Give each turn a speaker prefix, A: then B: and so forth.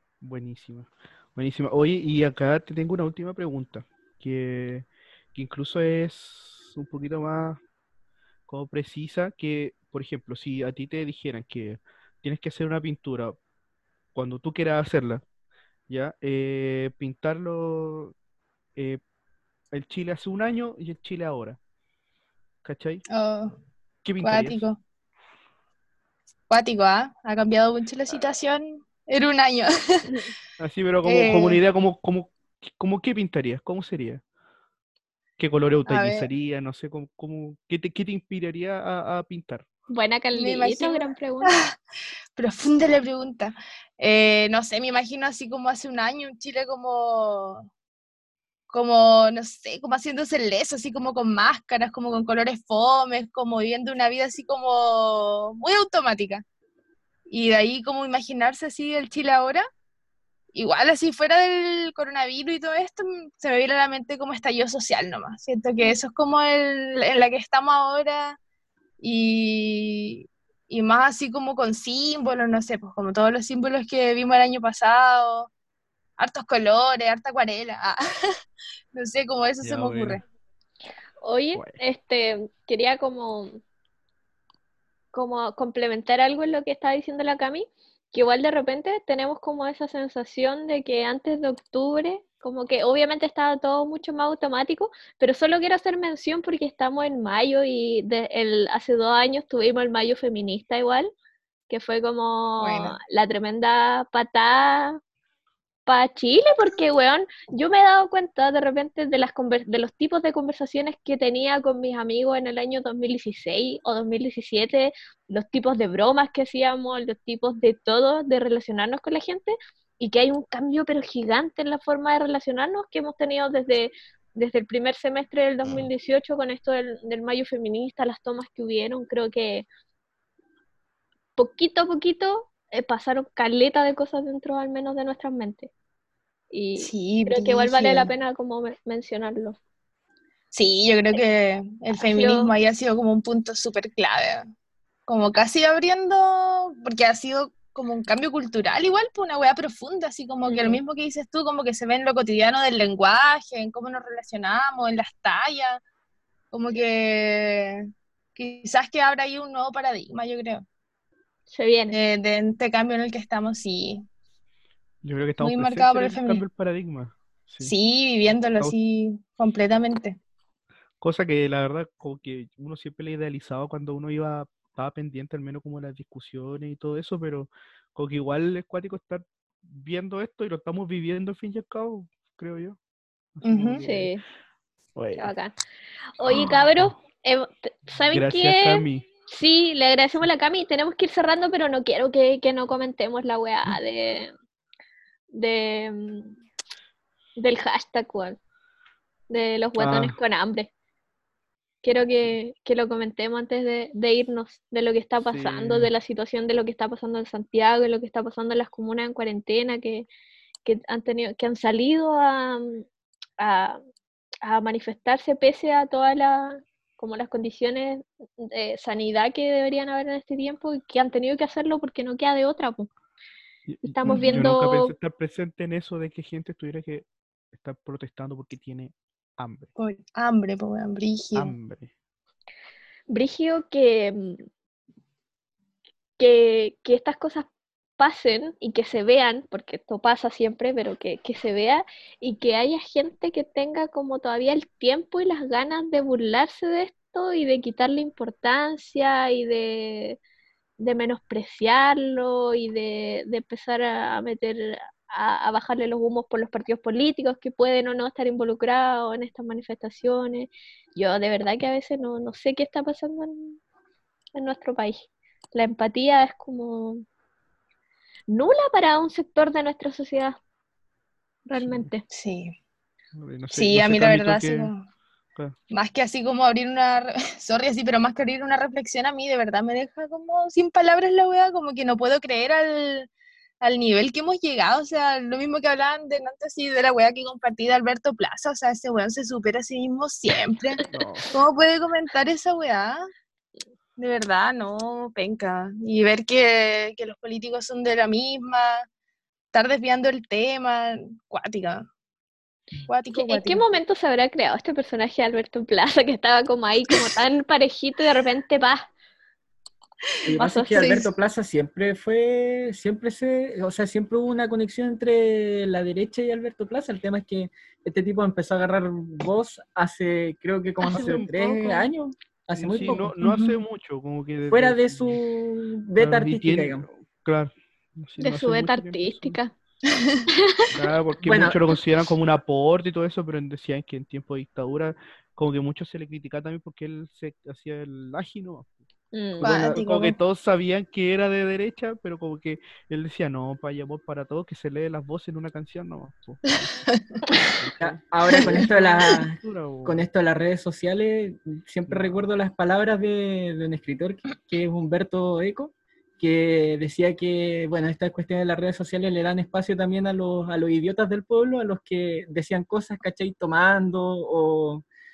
A: buenísima. Buenísima. Oye, y acá te tengo una última pregunta, que, que incluso es un poquito más como precisa, que, por ejemplo, si a ti te dijeran que tienes que hacer una pintura cuando tú quieras hacerla, ¿ya? Eh, pintarlo eh, el Chile hace un año y el Chile ahora, ¿cachai?
B: Oh,
A: ¿Qué pintarías?
B: cuático. ¿ah? Ha cambiado mucho la situación en un año.
A: Así, pero como, como una
B: Eh.
A: idea, como, como, como qué pintarías, ¿cómo sería? ¿Qué colores
B: A ver.
A: utilizarías? No sé, cómo, cómo- ¿qué te, qué te inspiraría a, a pintar?
C: Buena Carlito,
B: imagino-
C: gran pregunta.
B: Profunda la pregunta. Eh, no sé, me imagino así como hace un año en Chile como, como, no sé, como haciéndose el leso, así como con máscaras, como con colores fomes, como viviendo una vida así como muy automática. Y de ahí como imaginarse así el Chile ahora, igual así fuera del coronavirus y todo esto, mm, se me viene a la mente como estallido social nomás. Siento que eso es como el, en la que estamos ahora y, y más así como con símbolos, no sé, pues como todos los símbolos que vimos el año pasado, hartos colores, harta acuarela, ah, no sé, como eso se me ocurre.
C: Oye,
A: Bueno.
C: este, quería como, como complementar algo en lo que estaba diciendo la Cami, que igual de repente tenemos como esa sensación de que antes de octubre, como que obviamente estaba todo mucho más automático, pero solo quiero hacer mención porque estamos en mayo y de- el, hace dos años tuvimos el mayo feminista igual, que fue como
B: Bueno.
C: la tremenda patada para Chile, porque, weón, yo me he dado cuenta de repente de, las de los tipos de conversaciones que tenía con mis amigos en el año 2016 o 2017, los tipos de bromas que hacíamos, los tipos de todo, de relacionarnos con la gente, y que hay un cambio pero gigante en la forma de relacionarnos que hemos tenido desde, desde el primer semestre del 2018 con esto del, del mayo feminista, las tomas que hubieron, creo que poquito a poquito eh, pasaron caleta de cosas dentro al menos de nuestras mentes. Y
B: Sí,
C: creo que igual vale la pena como men- mencionarlo.
B: Sí, yo creo que el feminismo
C: sido-
B: ahí ha sido como un punto súper clave, como casi abriendo, porque ha sido como un cambio cultural igual, pues una weá profunda, así como que lo mismo que dices tú, como que se ve en lo cotidiano del lenguaje, en cómo nos relacionamos, en las tallas, como que quizás que abra ahí un nuevo paradigma, yo creo,
C: Se viene.
B: de, de este cambio en el que estamos, sí,
A: Yo creo que estamos
B: Muy marcado por el
A: en el cambio del paradigma. Sí.
B: sí, viviéndolo
A: Estamos-
B: así completamente.
A: Cosa que la verdad, como que uno siempre le idealizaba cuando uno iba, estaba pendiente al menos como de las discusiones y todo eso, pero como que igual es cuático estar viendo esto y lo estamos viviendo al fin y al cabo, creo yo. Que,
C: Sí,
A: bueno,
C: bacán. Oye, cabros, eh, t- ¿saben
A: gracias
C: qué?
A: Cami.
C: Sí, le agradecemos a la Cami. Tenemos que ir cerrando, pero no quiero que, que no comentemos la weá de, de mm, del hashtag, weón, de los guatones
A: Ah.
C: con hambre. Quiero que, que lo comentemos antes de, de irnos, de lo que está pasando,
A: Sí.
C: de la situación de lo que está pasando en Santiago, de lo que está pasando en las comunas en cuarentena, que, que han tenido, que han salido a, a, a manifestarse pese a todas las como las condiciones de sanidad que deberían haber en este tiempo y que han tenido que hacerlo porque no queda de otra.
A: y
C: Estamos
B: Ujú.
A: Yo nunca
C: viendo
A: pensé estar presente en eso de que gente tuviera que estar protestando porque tiene hambre.
B: Por hambre, pues, weón, brígido.
A: Hambre.
C: Brigio que, que, que estas cosas pasen y que se vean, porque esto pasa siempre, pero que, que se vea y que haya gente que tenga como todavía el tiempo y las ganas de burlarse de esto y de quitarle importancia y de, de menospreciarlo y de, de empezar a meter, a, bajarle los humos por los partidos políticos que pueden o no estar involucrados en estas manifestaciones. Yo de verdad que a veces no, no sé qué está pasando en, en nuestro país. La empatía es como nula para un sector de nuestra sociedad, realmente.
B: Sí.
A: No sé-
B: Sí,
A: no
B: a mí la verdad, más que así como abrir una, sorry, así, pero más que abrir una reflexión a mí, de verdad me deja como sin palabras la wea, como que no puedo creer al, al nivel que hemos llegado, o sea, lo mismo que hablaban de antes, así, de la wea que compartí de Alberto Plaza, o sea, ese weón se supera a sí mismo siempre.
A: no.
B: ¿Cómo puede comentar esa weá? De verdad, no, penca. Y ver que, que los políticos son de la misma, estar desviando el tema, cuática. Cuático,
C: ¿En qué momento se habrá creado este personaje de Alberto Plaza que estaba como ahí, como tan parejito y de repente pa?
D: Lo que pasa es que
B: Sí.
D: Alberto Plaza siempre fue, siempre se, o sea, siempre hubo una conexión entre la derecha y Alberto Plaza. El tema es que este tipo empezó a agarrar voz hace, creo que como
C: Hace
D: hace tres
A: poco.
D: años, hace muy
A: Sí,
D: poco.
A: no, no hace mucho, como que... desde-
D: Fuera de su beta artística,
A: tiene-
D: digamos.
A: Claro. sí,
C: De
A: no
C: su beta artística.
A: Claro, porque
D: Bueno.
A: muchos lo consideran como un aporte y todo eso, pero decían que en tiempo de dictadura, como que muchos se le criticaba también porque él se hacía el ágino.
C: Mm.
D: Bueno,
A: Como que todos sabían que era de derecha, pero como que él decía, no, para amor para todos, que se lee las voces en una canción, no. po".
D: Ya, Ahora con esto de la, con esto de las redes sociales, siempre recuerdo las palabras de, de un escritor que, que es Humberto Eco, que decía que, bueno, estas cuestiones de las redes sociales le dan espacio también a los, a los idiotas del pueblo, a los que decían cosas, ¿cachai? Tomando o,